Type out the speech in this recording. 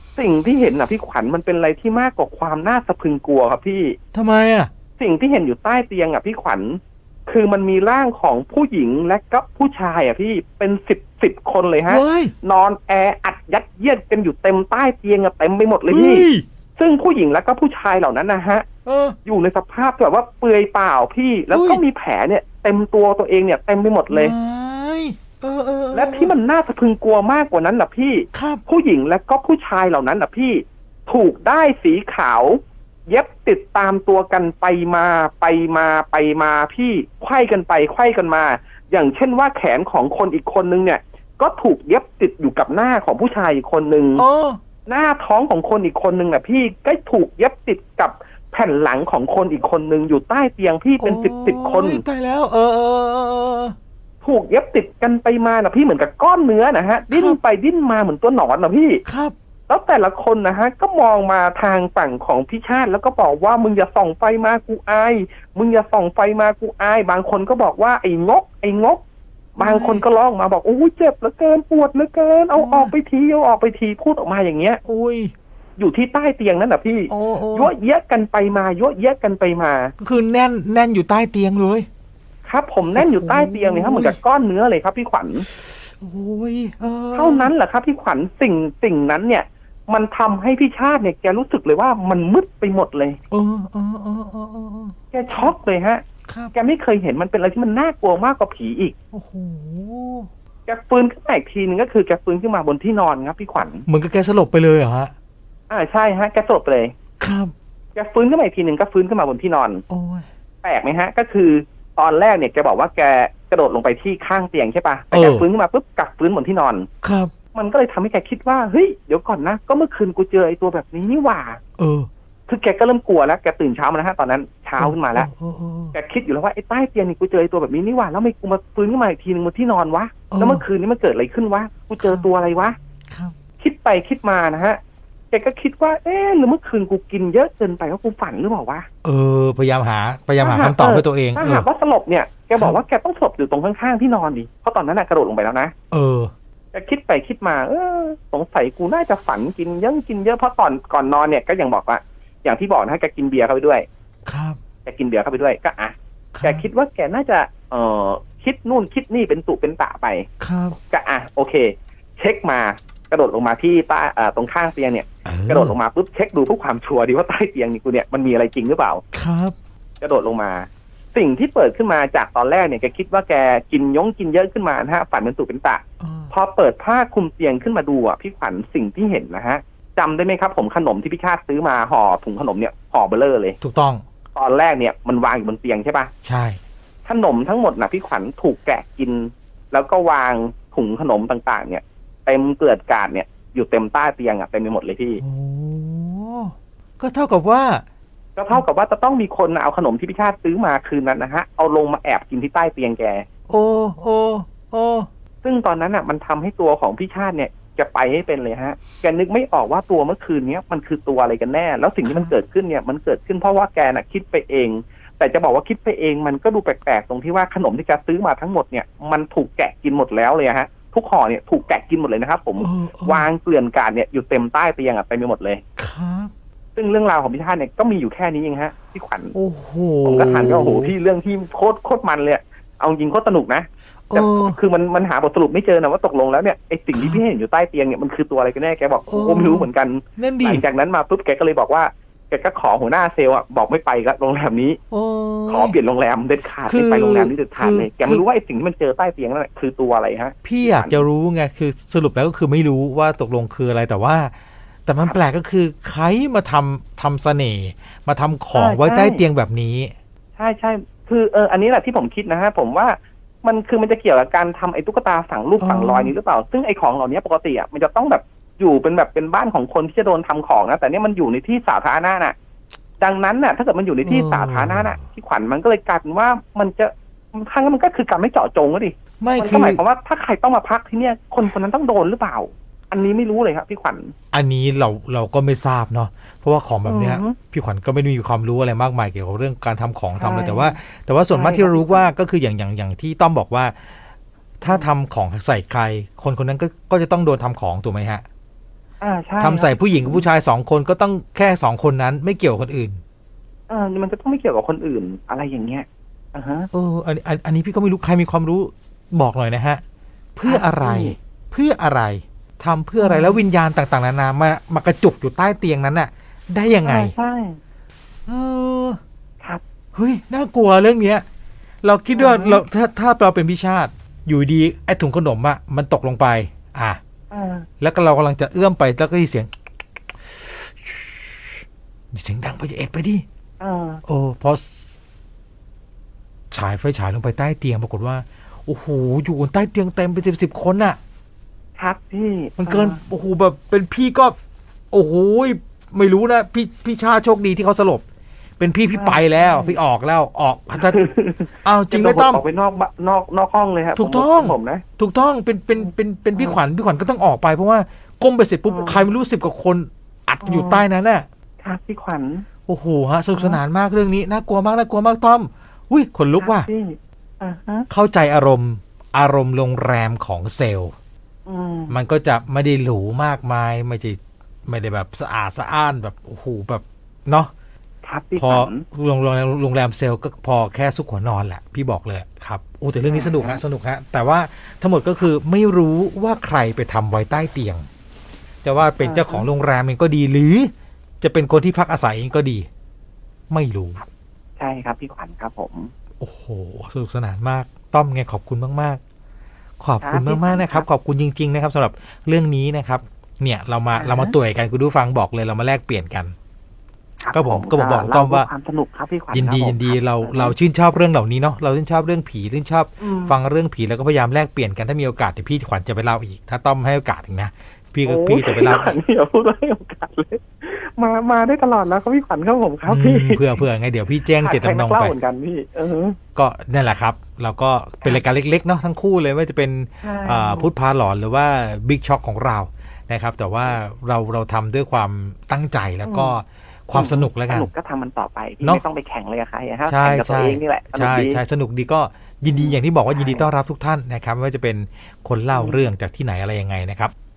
สิ่งที่เห็นน่ะพี่ขวัญมันเป็นอะไรที่มากกว่าความน่าสะพรึงกลัวครับพี่ทำไมอะ สิ่งที่เห็นอยู่ใต้เตียงอะพี่ขวัญ คือมันมีร่างของผู้หญิงและก็ผู้ชายอะพี่เป็นสิบสิบคนเลยฮะเฮ้ยนอนแออัดยัดเยียดกันอยู่เต็มใต้เตียงอะเต็มไปหมดเลยเฮ้พี่ยซึ่งผู้หญิงและก็ผู้ชายเหล่านั้นนะฮะ เออ อยู่ในสภาพแบบว่าเปลือยเปล่าพี่ แล้วก็อุ้ย มีแผลเนี่ย เต็มตัวตัวเองเนี่ยเต็มไปหมดเลยไม่เออ เออเออและที่มันน่าสะพรึงกลัวมากกว่านั้นน่ะพี่ ครับผู้หญิงและก็ผู้ชายเหล่านั้นน่ะพี่ ถูกได้ายสีขาว เย็บติดตามตัวกันไปมาไปมาไปมาพี่ไขว้กันไปไขว้กันมา อย่างเช่นว่าแขนของคนอีกคนนึงเนี่ย ก็ถูกเย็บติดอยู่กับหน้าของผู้ชายอีกคนนึง โอ้หน้าท้องของคนอีกคนนึงน่ะพี่ก็ถูกเย็บติดกับแผ่นหลังของคนอีกคนนึงอยู่ใต้เตียงพี่เป็นสิบสิบคน โอ้ยตายแล้ว เออเออเออเออ ถูกเย็บติดกันไปมาน่ะพี่เหมือนกับก้อนเนื้อนะฮะ ดิ้นไปดิ้นมาเหมือนตัวหนอนนะพี่ครับแล้วแต่ละคนนะฮะก็มองมาทางฝั่งของพี่ชาติแล้วก็บอกว่ามึงอย่าส่องไฟมากูอาย มึงอย่าส่องไฟมากูอาย บางคนก็บอกว่าไอ้งก ไอ้งก บางคนก็ร้องมาบอกโอ้ยเจ็บเหลือเกินปวดเหลือเกิน เอาออกไปทีเอาออกไปทีพูดออกมาอย่างเงี้ยอุ้ยอยู่ที่ใต้เตียงนั่นน่ะพี่โอ้โอ้ยั่วเยะกันไปมายั่วเยะกันไปมาก็คือแน่นแน่นอยู่ใต้เตียงเลย ครับ ผมแน่นอยู่ใต้เตียงเลยครับเหมือนกับก้อนเนื้อเลยครับพี่ขวัญโอ้ยออเท่านั้นแหละครับพี่ขวัญสิ่งสิ่งนั้นเนี่ย มันทำให้พี่ชาติเนี่ยแกรู้สึกเลยว่ามันมืดไปหมดเลยเออเออเออเออเออเออแกช็อกเลยฮะครับแกไม่เคยเห็นมันเป็นอะไรที่มันน่ากลัวมากกว่าผีอีกโอ้โหแกฟื้นขึ้นมาอีกทีนึงก็คือแกฟื้นขึ้นมาบนที่นอนครับพี่ขวัญเหมือนกับแกสลบไปเลยเหรอฮะอ่าใช่ฮะแกสลบไปเลย ครับแกฟื้นขึ้นมาอีกทีหนึ่งก็ฟื้นขึ้นมาบนที่นอนโอ้ยแปลกไหมฮะ ก็คือ ตอนแรกเนี่ยแกบอกว่าแกกระโดดลงไปที่ข้างเตียงใช่ปะแต่แกฟื้นขึ้นมาปุ๊บกลับฟื้นบนที่นอน ครับ มันก็เลยทำให้แกคิดว่าเฮ้ยเดี๋ยวก่อนนะก็เมื่อคืนกูเจอไอ้ตัวแบบนี้นี่หว่า เออคือแกก็เริ่มกลัวแล้วแกตื่นเช้ามาแล้วฮะตอนนั้นเช้าขึ้นมาแล้วเออเออเออแกคิดอยู่แล้วว่าไอ้ใต้เตียงนี่กูเจอไอ้ตัวแบบนี้นี่หว่าแล้วไม่กูมาฟื้นขึ้นมาอีกทีนึงบนที่นอนวะเออแล้วเมื่อคืนนี้มันเกิดอะไรขึ้นวะกูเจอตัวอะไรวะครับคิดไปคิดมานะฮะแกก็คิดว่า เอ๊ะหรือเมื่อคืนกูกินเยอะเกินไปว่ากูฝันหรือเปล่าวะ เออ พยายามหา พยายามหาถ้าหากคำตอบเออให้ตัวเอง ถ้าเอหาอกว่าสลบเนี่ย แกบอกว่าแกต้องสลบอยู่ตรงข้างๆที่นอนดิ เพราะตอนนั้นน่ะกระโดดลงไปแล้วนะ เออแกคิดไปคิดมา เออ สงสัยกูน่าจะฝันกินเยอะกินเยอะเพราะตอนก่อนนอนเนี่ยก็ยังบอกว่า อย่างที่บอกนะฮะแกกินเบียร์เข้าไปด้วย ครับแกกินเบียร์เข้าไปด้วย ก็อะรับแกคิดว่าแกน่าจะ เอ่อคิดนู่นคิดนี่เป็นตุเป็นตะไป ครับ ก็อะ โอเค เช็คมา กระโดดลงมาที่ใต้เอ่อตรงข้างเตียงเนี่ยเออกระโดดลงมาปุ๊บเช็คดูเพื่อความชัวร์ดีว่าใต้เตียงนี่กูเนี่ยมันมีอะไรจริงหรือเปล่า ครับ กระโดดลงมา สิ่งที่เปิดขึ้นมาจากตอนแรกเนี่ยแกคิดว่าแกกินยงกินเยอะขึ้นมานะฮะฝันเป็นตุเป็นตะเออพอเปิดผ้าคลุมเตียงขึ้นมาดูอะพี่ขวัญสิ่งที่เห็นนะฮะจำได้ไหมครับ ผมขนมที่พี่ชาติซื้อมาห่อถุงขนมเนี่ยห่อเบลเลอร์เลย ถูกต้อง ตอนแรกเนี่ยมันวางอยู่บนเตียงใช่ปะใช่ ขนมทั้งหมดนะพี่ขวัญถูกแกะกิน แล้วก็วางถุงขนมต่างๆ เนี่ย เต็มเกลือดกราดเนี่ย อยู่เต็มใต้เตียงอะเต็มไปหมดเลยพี่ โอ้ก็เท่ากับว่า ก็เท่ากับว่าจะต้องมีคนเอาขนมที่พี่ชาติซื้อมาคืนนั้นนะฮะเอาลงมาแอบกินที่ใต้เตียงแก โอ้โอ้โอ้ซึ่งตอนนั้นอะ มันทำให้ตัวของพี่ชาติเนี่ยจะไปให้เป็นเลยฮะ แกนึกไม่ออกว่าตัวเมื่อคืนเนี้ยมันคือตัวอะไรกันแน่ แล้วสิ่งที่มันเกิดขึ้นเนี่ยมันเกิดขึ้นเพราะว่าแกน่ะคิดไปเอง แต่จะบอกว่าคิดไปเองมันก็ดูแปลกๆตรงที่ว่าขนมที่แกซื้อมาทั้งหมดเนี่ยมันถูกแกะกินหมดแล้วเลยฮะ ทุกห่อเนี่ยถูกแกะกินหมดเลยนะครับ ผมเออเออวางเกลื่อนกลาดเนี่ยอยู่เต็มใต้เตียงอะเต็มไปหมดเลย ครับ ซึ่งเรื่องราวของพี่ชาติเนี่ยก็มีอยู่แค่นี้เองฮะพี่ขวัญโอ้โหผมก็หันก็โอ้โหพี่เรื่องที่โคตรโคตรมันเลยอะเอาจริงโคตรสนุกนะแต่เออคือมันมันหาบทสรุปไม่เจอนะว่าตกลงแล้วเนี่ยไอสิ่งที่พี่เห็นอยู่ใต้เตียงเนี่ยมันคือตัวอะไรกันแน่แกบอกเออผมไม่รู้เหมือนกัน นั่นหดิลังจากนั้นมาปุ๊บแกก็เลยบอกว่า แกก็ขอหัวหน้าเซลล์อะบอกไม่ไปกับโรงแรมนี้ โอ้ขอเปลี่ยนโรงแรมเด็ดขาดคือไม่ไปโรงแรมนี้เด็ดขาดเลยคือ แกไม่รู้ว่าไอสิ่งที่มันเจอใต้เตียงนั่นนะคือตัวอะไรฮะ พี่อยากจะรู้ไงคือสรุปแล้วก็คือไม่รู้ว่าตกลงคืออะไรแต่ว่า แต่มันแปลกก็คือใครมาทำทำเสน่ห์มาทำของใช่ไว้ใช่ใต้เตียงแบบนี้ ใช่ใช่คือเอออันนี้แหละที่ผมคิดนะฮะผมว่ามันคือมันจะเกี่ยวกับการทำไอ้ตุ๊กตาฝังรูปอ๋อ ฝังรอยนี้หรือเปล่า ซึ่งไอ้ของเหล่านี้ปกติอะมันจะต้องแบบ อยู่เป็นแบบเป็นบ้านของคนที่จะโดนทำของนะแต่เนี่ยมันอยู่ในที่สาธารณะน่ะ ดังนั้นน่ะ ถ้าเกิดมันอยู่ในที่สาธารณะน่ะที่ขวัญมันก็เลยกลายเป็นว่ามันจะถ้างั้นมันก็คือการไม่เจาะจงก็ดิไม่มันคืก็อหมายความว่าถ้าใครต้องมาพักที่เนี่ย คนคนนั้นต้องโดนหรือเปล่า อันนี้ไม่รู้เลยครับพี่ขวัญอันนี้เราเราก็ไม่ทราบเนาะเพราะว่าของแบบเนี้ยอือฮึพี่ขวัญก็ไม่ได้มีความรู้อะไรมากมายเกี่ยวกับเรื่องการทำของทำอะไรใช่แต่ว่า แต่ว่าส่วนมากใช่ที่ครับรู้ว่าก็คืออย่างอย่างอย่างที่ต้อมบอกว่า ถ้าทำของใส่ใคร คนคนนั้นก็ก็จะต้องโดนทำของถูกไหมฮะ อ่าใช่ทำใส่ผู้หญิงกับผู้ชายสองคนก็ต้องแค่สองคนนั้น ไม่เกี่ยวกับคนอื่นเออมันจะต้องไม่เกี่ยวกับคนอื่น อะไรอย่างเงี้ยอ่าฮะ เอออันอันอันนี้พี่ก็ไม่รู้ใครมีความรู้บอกหน่อยนะฮะ เพื่ออะไรพี่ เพื่ออะไรทำเพื่ออะไรอืมแล้ววิญญาณต่างๆนานามามากระจุกอยู่ใต้เตียงนั้นน่ะ ได้ยังไง อ่าใช่ เออครับ เฮ้ย น่ากลัวเรื่องเนี้ย เราคิดว่าอืมเราถ้าถ้าเราเป็นพิชาติ อยู่ดีไอ้ถุงขนมอะมันตกลงไป อะอ่า แล้วก็เรากำลังจะเอื้อมไปแล้วก็ได้ยินเสียงเสียงดังไปจะเอ็ดไปดิอ่าโอ้พอฉายไฟฉายลงไปใต้เตียงปรากฏว่าโอ้โหอยู่บนใต้เตียงเต็มไปสิบสิบคนน่ะ ครับพี่มันเกินอ่าโอ้โหแบบเป็นพี่ก็ โอ้โหไม่รู้นะพี่พี่ชาโชคดีที่เขาสลบ เป็นพี่พี่ไปแล้ว พี่ออกแล้วออกถ้าอ้าวจริงไหมต้อมออกไปนอกบ้านนอกนอกห้องเลยครับถูกต้องผมนะถูกต้องเป็นเป็นเป็นเป็นพี่ขวัญพี่ขวัญก็ต้องออกไปเพราะว่าก้มไปเสร็จปุ๊บอืมใครไม่รู้สิบกว่าคนอัดอยู่อืมใต้นั้นน่ะครับพี่ขวัญโอ้โหฮะสนุกสนานมากเรื่องนี้น่ากลัวมากน่ากลัวมากต้อมอุ้ยขนลุกว่ะครับพี่อ่าฮะเข้าใจอารมณ์ อารมณ์โรงแรมของเซลล์อืมมันก็จะไม่ได้หรูมากมาย ไม่ได้ไม่ได้แบบสะอาดสะอ้านแบบโอ้โหแบบเนาะ ครับพี่พอขวัญโรงโรงแรมโรงแรมเซลล์ก็พอแค่ซุกหัวนอนแหละ พี่บอกเลยครับโอ้แต่เรื่องนี้สนุกฮะสนุกฮะแต่ว่าทั้งหมดก็คือไม่รู้ว่าใครไปทำไว้ใต้เตียง จะว่าเป็นเจ้าของโรงแรมเองก็ดีหรือ จะเป็นคนที่พักอาศัยเองก็ดี ไม่รู้ ใช่ครับพี่ขวัญครับผม โอ้โหสนุกสนานมาก ต้อมไงขอบคุณมากๆ ขอบคุณครับมากๆนะครับครับ ขอบคุณจริง ๆ นะครับสำหรับเรื่องนี้นะครับ เนี่ยเรามาอ่าฮะเรามาต่วยกันคุณผู้ฟังบอกเลยเรามาแลกเปลี่ยนกันครับ ก็ผมก็บอกบอกต้อมว่าเล่ความสนุกครับพี่ขวัญยินดีครับผมยินดีคบเราอืมเราชื่นชอบเรื่องเหล่านี้เนาะเราชื่นชอบเรื่องผีชื่นชอบอืมฟังเรื่องผีแล้วก็พยายามแลกเปลี่ยนกันถ้ามีโอกาสเดี๋ยวพี่ขวัญจะไปเล่าอีก ถ้าต้อมให้โอกาสอีกนะพี่ก็โอ้พี่ก็จะไปเล่าพี่ขวัญอย่าพูดให้โอกาสเลย มามาได้ตลอดแล้วครับพี่ขวัญครับผมครับอืพี่มเพื่อเพื่อไงเดี๋ยวพี่แจ้งเจตใครจำนนังกเล่าไปเหมือนกันพี่เออก็นั่นแหละครับเราก็เป็นรายการเล็กๆเนาะทั้งคู่เลยไม่ว่าจะเป็นใช่อ่าพุทธพาหลอนหรือว่าบิ๊กช็อคของเรานะครับ แต่ว่าเราเราทำด้วยความตั้งใจแล้วก็ ความสนุกแล้วกันสนุกก็ทำมันต่อไปพี่เนอะไม่ต้องไปแข่งเลยกับใครอะครับใช่แข่งกับตัวใช่เองนี่แหละสนุกใช่ดีใช่สนุกดีก็ยินดีอย่างที่บอกว่าใช่ยินดีต้อนรับทุกท่านนะครับไม่ว่าจะเป็นคนเล่าอืมเรื่องจากที่ไหนอะไรยังไงนะครับ